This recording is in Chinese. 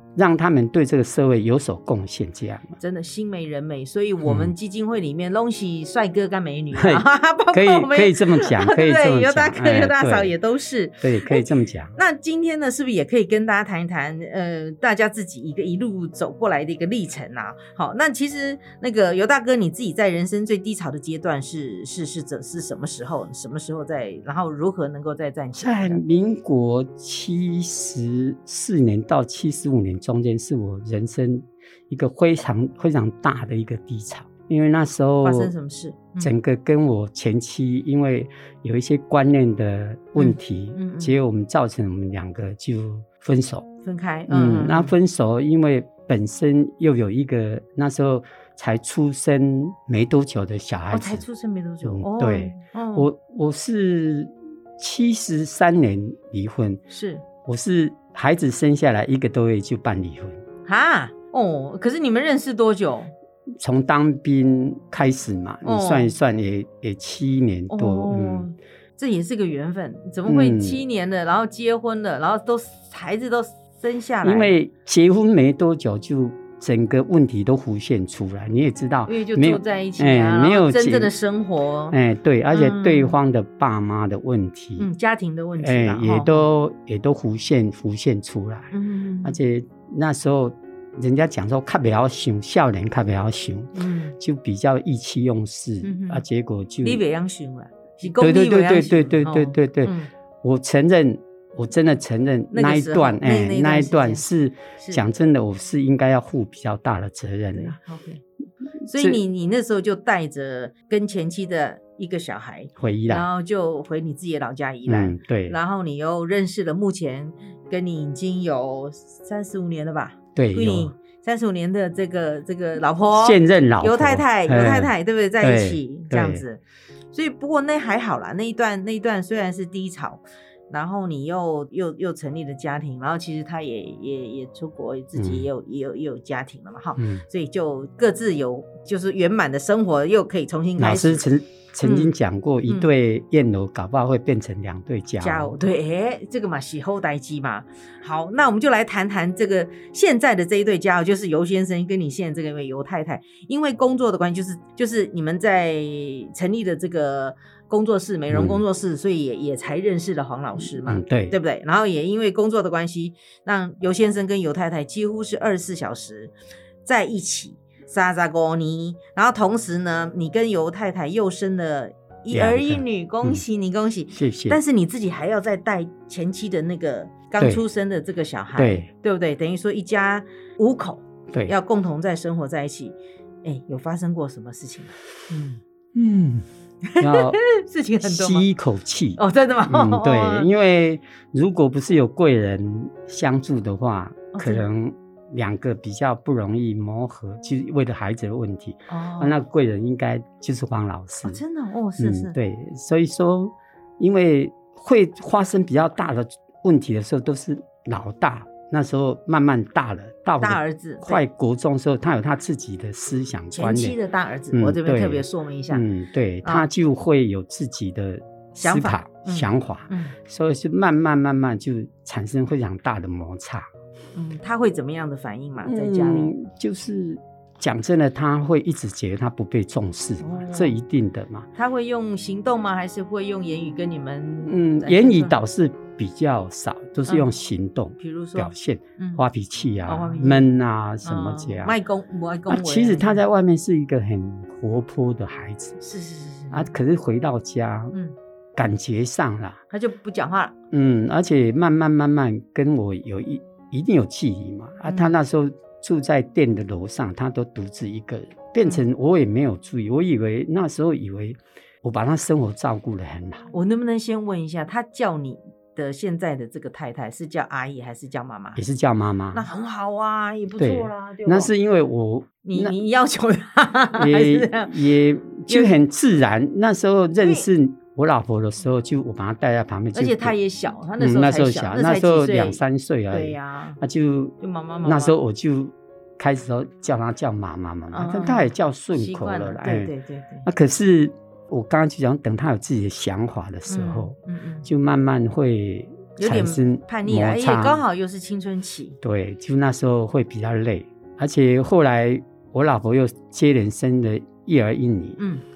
让他们对这个社会有所贡献，这样真的心美人美，所以我们嗯基金会里面东西帅哥跟美女啊， 嘿 包括可以我们可以这么 讲，可以对这么不对？尤大讲，哎哥、尤大嫂也都都是。对，可以这么讲。那今天呢，是不是也可以跟大家谈一谈？呃，大家自己一个一路走过来的一个历程啊。好，那其实那个尤大哥，你自己在人生最低潮的阶段是是是怎是什么时候？什么时候在？然后如何能够再站起来在的？民国七十四年到七十五年中间，是我人生一个非常非常大的一个低潮，因为那时候发生什么事？嗯整个跟我前妻因为有一些观念的问题，嗯嗯嗯结果我们造成我们两个就分手。分开，嗯，那分手因为本身又有一个那时候才出生没多久的小孩哦，子，才出生没多久，嗯哦，对哦，我我是七十三年离婚，是我是孩子生下来一个多月就办离婚，哈哦，可是你们认识多久？从当兵开始嘛，哦你算一算也也七年多，哦，嗯，这也是个缘分，怎么会嗯七年了，然后结婚了，然后都孩子都生下来，因为结婚没多久就整个问题都浮现出来，你也知道因为就，没住有在一起哎啊，没然后有真正结的生活，哎对，而且嗯对方的爸妈的问题，嗯，家庭的问题哎啦，也哈，都也都浮现浮现出来，哦嗯，而且那时候人家讲说较不要想，少年较不要想。嗯，就比较意气用事、嗯哼啊，结果就你未养想啊，是讲对对你对未对养对对想对哦对对，嗯我承认，我真的承认那个一时候段，那哎、那一段那时间一段是是讲真的，我是应该要负比较大的责任啊对啊啦。 ，OK，所以这你你那时候就带着跟前妻的一个小孩，回忆然啦，后就回你自己的老家宜兰，嗯，对然后你又认识了目前跟你已经有三十五年了吧？对，闺女有三十五年的这个这个老婆，现任老尤婆太太，尤哎太太，对不对？在一起对这样对子，所以不过那还好啦，那一段那一段虽然是低潮。然后你又又又成立了家庭，然后其实他也也也出国，自己嗯也有、也有也有家庭了嘛，哈、嗯，所以就各自有就是圆满的生活，又可以重新老开始。师曾曾经讲过，一嗯对燕楼搞不好会变成两对哦加佳油偶。对，哎，这个嘛，喜后待机嘛。好，那我们就来谈谈这个现在的这一对佳偶，就是尤先生跟你现在这个一位尤太太，因为工作的关系，就是就是你们在成立的这个工作室美容嗯工作室，所以也也才认识了黄老师嘛。嗯，对对，不对？然后也因为工作的关系，让尤先生跟尤太太几乎是二十四小时在一起撒扎狗尼。然后同时呢，你跟尤太太又生了一两儿个嗯一女，恭喜你，恭喜！谢谢。但是是你自己还要再带前妻的那个刚对出生的这个小孩，对不对？等于说一家五口对，要共同在生活在一起。哎，有发生过什么事情吗？ 嗯，嗯，要事情 很多吗吸？一口气 哦，真的吗？嗯，对，为因为如果不是有贵人相助的话，哦可真的能两个比较不容易磨合，就是为了孩子的问题。哦啊那贵人应该就是黄老师，哦真的哦，是是，嗯，对，所以说，因为会发生比较大的问题的时候，都是老大那时候慢慢大了，到我的大儿子对快国中的时候，他有他自己的思想前观妻念。的大儿子，嗯我这边对特别说明一下，嗯，对，啊他就会有自己的想思法考嗯想法，嗯所以是慢慢慢慢就产生非常大的摩擦。嗯，他会怎么样的反应嘛？在家里，嗯、就是讲真的，他会一直觉得他不被重视嘛，哦这一定的嘛。他会用行动吗？还是会用言语跟你们？嗯，言语，倒是比较少，都是用行动、比如说表，现，嗯发脾气哦发啊脾、气闷啊什么这样。卖公卖公啊文，其实他在外面是一个很活泼的孩子是是是是啊，，可是回到家，嗯，感觉上啦，他就不讲话了，嗯，而且慢慢慢慢跟我有一一定有距离嘛。啊，嗯他那时候住在店的楼上，他都独自一个人，变嗯成我也没有注意，我以为那时候以为我把他生活照顾得很好，我能不能先问一下，他叫你的现在的这个太太是叫阿姨还是叫妈妈也？是叫妈妈那。很好啊，也不对错啦，对吧那是因为我你那你要求他 还是也这样也就很自然，那时候认识我老婆的时候，就我把她带在旁边，而就且给他也小，他那时嗯候那才时候小，那才时候几岁两三岁而已，对呀那就就妈妈妈妈那时候我就开始说叫他叫妈妈妈嗯妈，但他也叫顺习口惯了，啦对哎对对对，那可是我刚刚就讲，等他有自己的想法的时候，嗯嗯，就慢慢会有点产生叛逆了，摩而且擦刚好又是青春期，对，就那时候会比较累，而且后来我老婆又接连生了一儿一女，嗯，